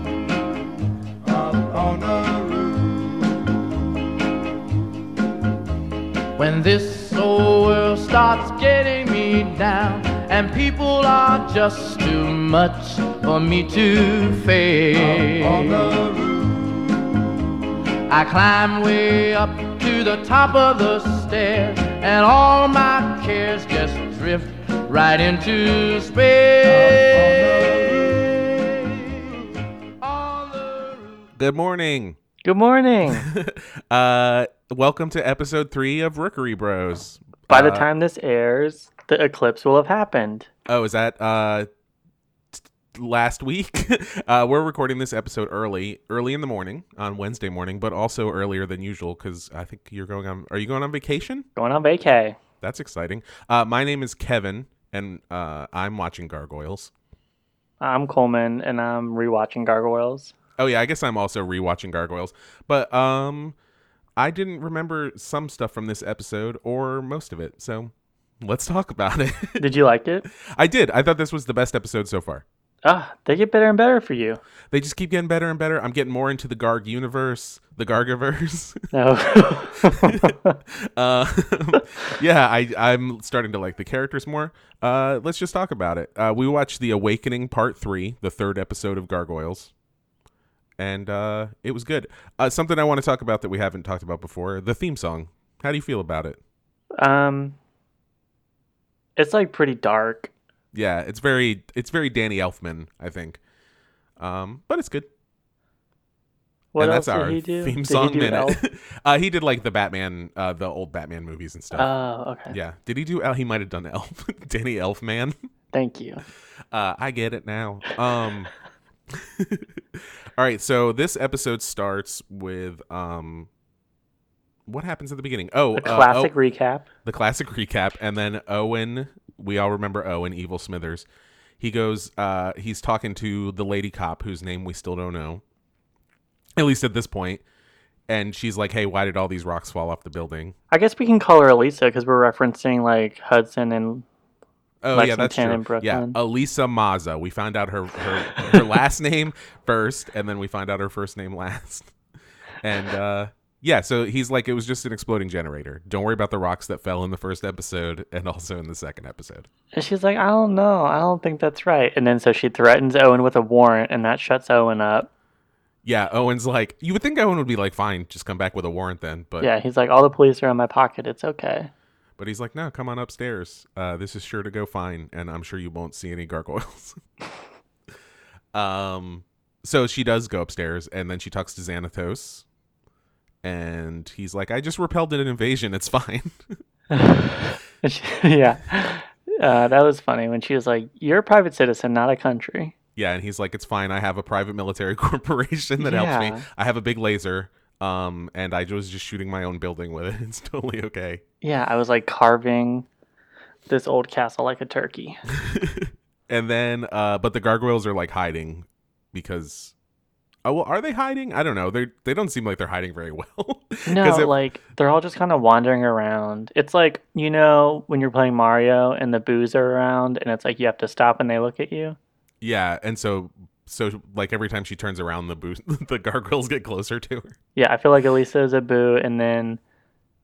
Up on the roof. When this old world starts getting me down, and people are just too much for me to face. Up on the roof. I climb way up to the top of the stairs, and all my cares just drift right into space. On the roof. Good morning. Good morning. Uh, welcome to episode three of Rookery Bros. By the Uh, time this airs, the eclipse will have happened. Oh, is that uh t- last week? uh, we're recording this episode early, early in the morning on Wednesday morning, but also earlier than usual because I think you're going on. Are you going on vacation? Going on vacay. That's exciting. Uh, my name is Kevin, and uh, I'm watching Gargoyles. I'm Coleman, and I'm rewatching Gargoyles. Oh yeah, I guess I'm also rewatching Gargoyles, but um, I didn't remember some stuff from this episode or most of it, so let's talk about it. Did you like it? I did. I thought this was the best episode so far. Ah, they get better and better for you. They just keep getting better and better. I'm getting more into the Garg universe, the Gargiverse. No. uh, yeah, I, I'm starting to like the characters more. Uh, let's just talk about it. Uh, we watched The Awakening Part 3, the third episode of Gargoyles. And uh, it was good. Uh, something I want to talk about that we haven't talked about before the theme song. How do you feel about it? um, it's like pretty dark. Yeah, it's very it's very Danny Elfman, I think. Um, but it's good. What and else that's our did he do? theme Did song he do minute. uh, he did like the Batman, uh, the old Batman movies and Elf? stuff. Oh, okay. yeah, did he do? El- he might have done Elf, Danny Elfman. Thank you. Uh, I get it now. Um, all right, so this episode starts with um, what happens at the beginning? Oh, A uh, classic oh, recap. the classic recap, and then Owen. We all remember Owen, Evil Smithers. He goes. Uh, he's talking to the lady cop, whose name we still don't know, at least at this point. And she's like, "Hey, why did all these rocks fall off the building?" I guess we can call her Elisa because we're referencing like Hudson and Oh yeah, that's true. Lexington and Yeah, Brooklyn. Elisa Mazza. We found out her her, her last name first, and then we find out her first name last. And uh, yeah, so he's like, it was just an exploding generator. Don't worry about the rocks that fell in the first episode, and also in the second episode. And she's like, I don't know. I don't think that's right. And then so she threatens Owen with a warrant, and that shuts Owen up. Yeah, Owen's like, you would think Owen would be like, fine, just come back with a warrant then, but Yeah, he's like, all the police are in my pocket. It's okay. but he's like, no, come on upstairs. Uh, this is sure to go fine, and I'm sure you won't see any gargoyles. um, so she does go upstairs, and then she talks to Xanathos, and he's like, I just repelled an invasion. It's fine. yeah. Uh, that was funny when she was like, You're a private citizen, not a country. yeah, and he's like, it's fine. I have a private military corporation that helps me. Yeah. I have a big laser, um, and I was just shooting my own building with it. It's totally okay. Yeah, I was like carving this old castle like a turkey. And then, uh, but the gargoyles are like hiding because, oh well, are they hiding? I don't know. They they don't seem like they're hiding very well. 'Cause No, it- like they're all just kind of wandering around. It's like, you know, when you're playing Mario and the boos are around and it's like you have to stop and they look at you. yeah, and so so like every time she turns around, the boost, the gargoyles get closer to her. Yeah, I feel like Elisa is a boo and then,